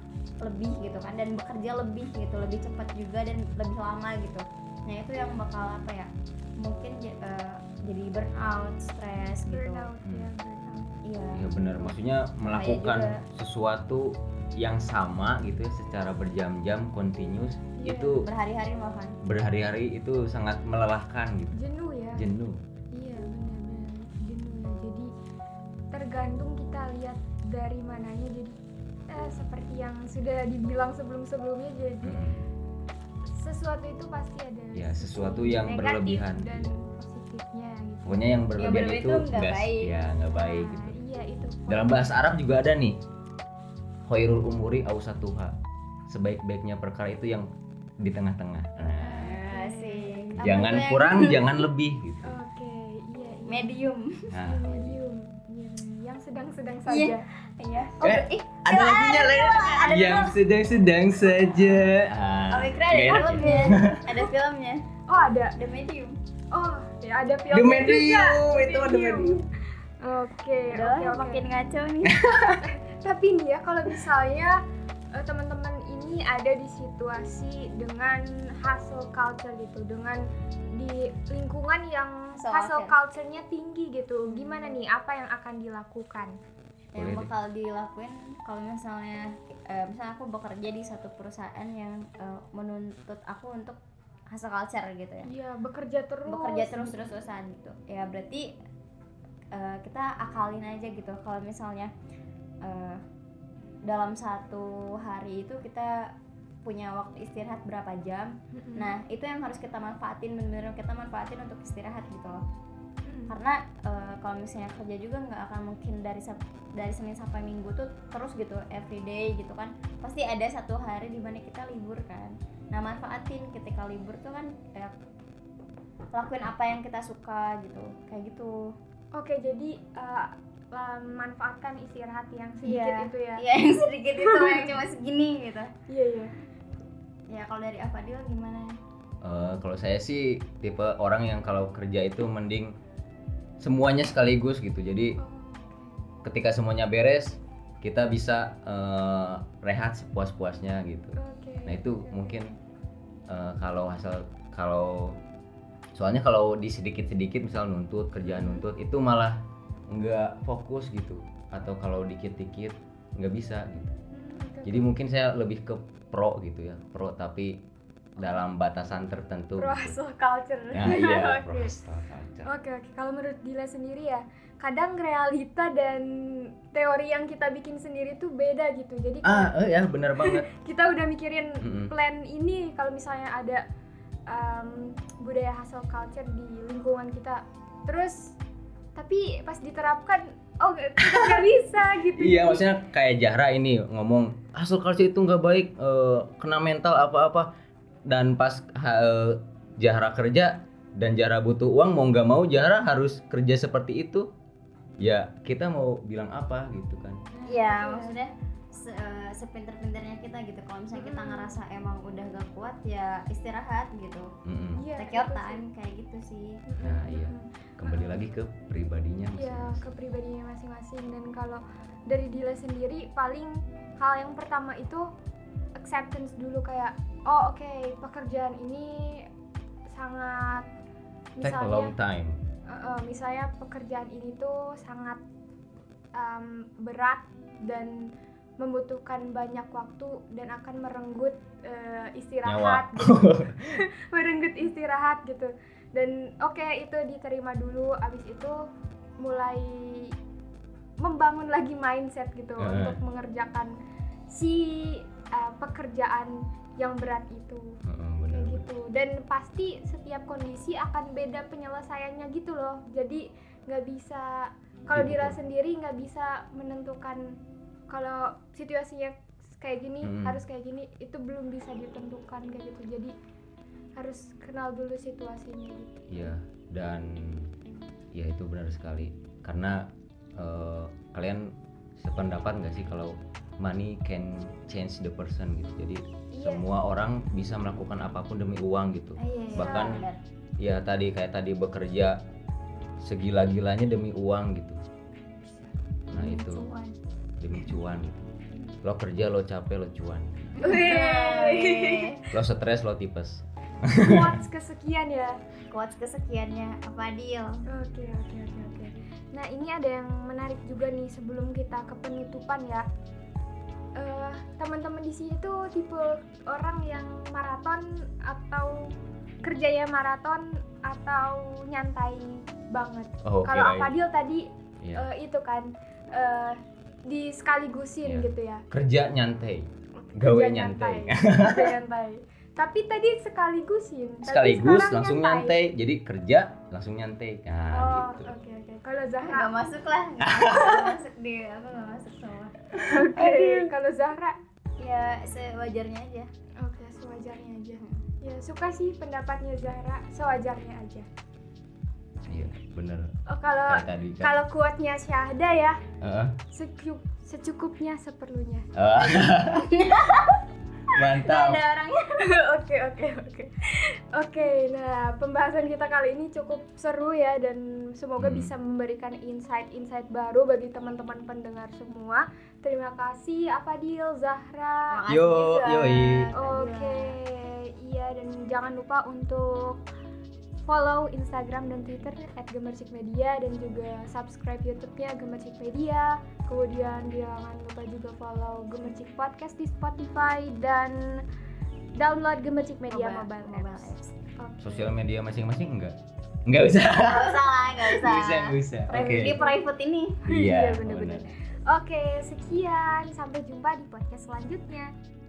lebih gitu kan dan bekerja lebih gitu lebih cepat juga dan lebih lama gitu. Nah itu yang bakal apa ya mungkin j- eh, jadi burnout stres gitu Burnout Hmm. ya, burnout. iya ya benar maksudnya melakukan juga. sesuatu yang sama gitu ya secara berjam-jam continuous Iya. itu berhari-hari malahan berhari-hari itu sangat melelahkan gitu Jenuh ya. jenuh Iya benar-benar jenuh ya. Jadi tergantung kita lihat dari mananya. Jadi eh, seperti yang sudah dibilang sebelum-sebelumnya, jadi Hmm. Sesuatu itu pasti ada. Ya, sesuatu yang negatif berlebihan. dan positifnya gitu. pokoknya yang berlebihan berlebihan itu itu nggak baik. ya nggak baik Nah, gitu Iya itu. dalam bahasa Arab juga ada nih khairul umuri ausatuha sebaik-baiknya perkara itu yang di tengah-tengah nah, asik Apa jangan yang kurang jangan lebih gitu Oke, iya. iya. medium nah medium. Iya, yang sedang-sedang Iya. saja. iya Eh, ih ada lagunya lah ada yang sedang-sedang saja ah, Kira ada ya? filmnya ada filmnya Oh, ada. The Medium Oh, ya ada The filmnya Medium juga. itu ada medium Oke, udah oke, oke. makin ngaco nih Tapi nih ya kalau misalnya eh, teman-teman ini ada di situasi dengan hustle culture gitu, dengan di lingkungan yang Hustle hustle culture. culture-nya tinggi gitu. Gimana nih? Apa yang akan dilakukan? Yang Boleh deh. bakal dilakuin kalau misalnya eh, misalnya aku bekerja di satu perusahaan yang eh, menuntut aku untuk hustle culture gitu ya. Iya, bekerja terus. bekerja terus terus terusan gitu. Ya berarti eh, kita akalin aja gitu. Kalau misalnya eh, dalam satu hari itu kita punya waktu istirahat berapa jam? Nah itu yang harus kita manfaatin bener-bener kita manfaatin untuk istirahat gitu loh Mm. karena eh, kalau misalnya kerja juga nggak akan mungkin dari dari senin sampai minggu tuh terus gitu everyday gitu kan pasti ada satu hari di mana kita libur kan nah manfaatin ketika libur tuh kan kayak lakuin apa yang kita suka gitu kayak gitu Oke, jadi eh, lah, manfaatkan istirahat yang sedikit Iya. itu ya. Iya yang sedikit itu yang cuma segini gitu Iya, iya. ya kalau dari Afadil gimana Eh, kalau saya sih tipe orang yang kalau kerja itu mending semuanya sekaligus gitu. Jadi ketika semuanya beres kita bisa eh, rehat sepuas-puasnya gitu. Oke. nah itu mungkin eh, kalau hasil kalau soalnya kalau di sedikit-sedikit misal nuntut kerjaan nuntut itu malah nggak fokus gitu. Atau kalau dikit-dikit nggak bisa gitu. Jadi mungkin saya lebih ke pro gitu ya. Pro tapi dalam batasan tertentu pro gitu. hustle culture. Nah, iya, Oke. culture. Oke oke, kalau menurut Dila sendiri ya, kadang realita dan teori yang kita bikin sendiri tuh beda gitu. Jadi Ah, eh, ya benar banget. kita udah mikirin Mm-mm. plan ini kalau misalnya ada um, budaya hustle culture di lingkungan kita, terus tapi pas diterapkan, oh kita nggak bisa gitu. Iya, maksudnya kayak Jahra ini ngomong hustle culture itu nggak baik, eh, kena mental apa-apa. Dan pas ha- eh, Jahra kerja dan Jahra butuh uang, mau nggak mau Jahra harus kerja seperti itu. Ya kita mau bilang apa gitu kan? Iya, Iya. maksudnya se eh, sepinter-pinternya kita gitu. Kalau misalnya kita Mm. ngerasa emang udah gak kuat ya istirahat gitu. Mm-mm. Iya, Take your itu sih. time kayak gitu sih. Nah, iya. mm-mm. Kembali lagi ke pribadinya ya masing-masing. ke pribadinya masing-masing dan kalau dari Dila sendiri paling hal yang pertama itu acceptance dulu kayak oh oke pekerjaan ini sangat Take a long misalnya time. eh, eh, misalnya pekerjaan ini tuh sangat em, berat dan membutuhkan banyak waktu dan akan merenggut eh, istirahat gitu. merenggut istirahat gitu dan oke itu diterima dulu abis itu mulai membangun lagi mindset gitu Eh. untuk mengerjakan si uh, pekerjaan yang berat itu Heeh, kayak benar. gitu dan pasti setiap kondisi akan beda penyelesaiannya gitu loh jadi nggak bisa kalau Iya, Dira sendiri nggak bisa menentukan kalau situasinya kayak gini Hmm. harus kayak gini itu belum bisa ditentukan kayak gitu jadi harus kenal dulu situasinya gitu Iya, dan ya itu benar sekali. Karena eh, kalian sependapat nggak sih kalau money can change the person gitu. Jadi. Semua orang bisa melakukan apa pun demi uang gitu. Ah, iya, iya, Bahkan-. Ya tadi kayak tadi bekerja segila-gilanya demi uang gitu. Nah itu Cuan. demi cuan gitu. Lo kerja lo capek lo cuan. Lo stres lo tipes. quotes kesekian ya Quotes kesekiannya Afadil. Oke oke oke oke. Nah ini ada yang menarik juga nih sebelum kita ke penutupan ya. Eh, teman-teman di sini tuh tipe orang yang maraton atau kerjanya maraton atau nyantai banget. Oh, Kalau. Afadil tadi Iya. eh, itu kan eh, di Iya. sekaligusin gitu ya. Kerja nyantai. Kerja Gawe nyantai. Kerja nyantai. Tapi tadi sekaligusin. tapi Sekaligus langsung nyantai. Jadi kerja langsung nyantai. Nah, Oh, gitu. oke oke. Kalau Zahra Gak masuk lah. Gak masuk deh. Aku gak masuk semua. Oke, kalau Zahra, Ya sewajarnya aja. oke sewajarnya aja. Ya suka sih pendapatnya Zahra, sewajarnya aja. Iya, bener. Oh kalau tadi kan. kalau kuatnya Syahda ya, Heeh. secu- secukupnya seperlunya. Ah. Mantap. ada orangnya. Oke oke oke. Oke, nah pembahasan kita kali ini cukup seru ya dan semoga Hmm. bisa memberikan insight-insight baru bagi teman-teman pendengar semua. Terima kasih Afadil, Zahra. Yo, yoi. Oke, iya dan jangan lupa untuk follow Instagram dan Twitter @gemercikmedia dan juga subscribe YouTube-nya Gemercik Media. Kemudian jangan lupa juga follow Gemercik Podcast di Spotify dan download Gemercik Media mobile, apps. apps. Oke. Sosial media masing-masing enggak? Enggak usah. Gak usah lah, gak usah. Enggak usah, enggak usah. Oke. Private- Di private ini. Iya, Iya, bener-bener. bener. Oke, sekian. Sampai jumpa di podcast selanjutnya.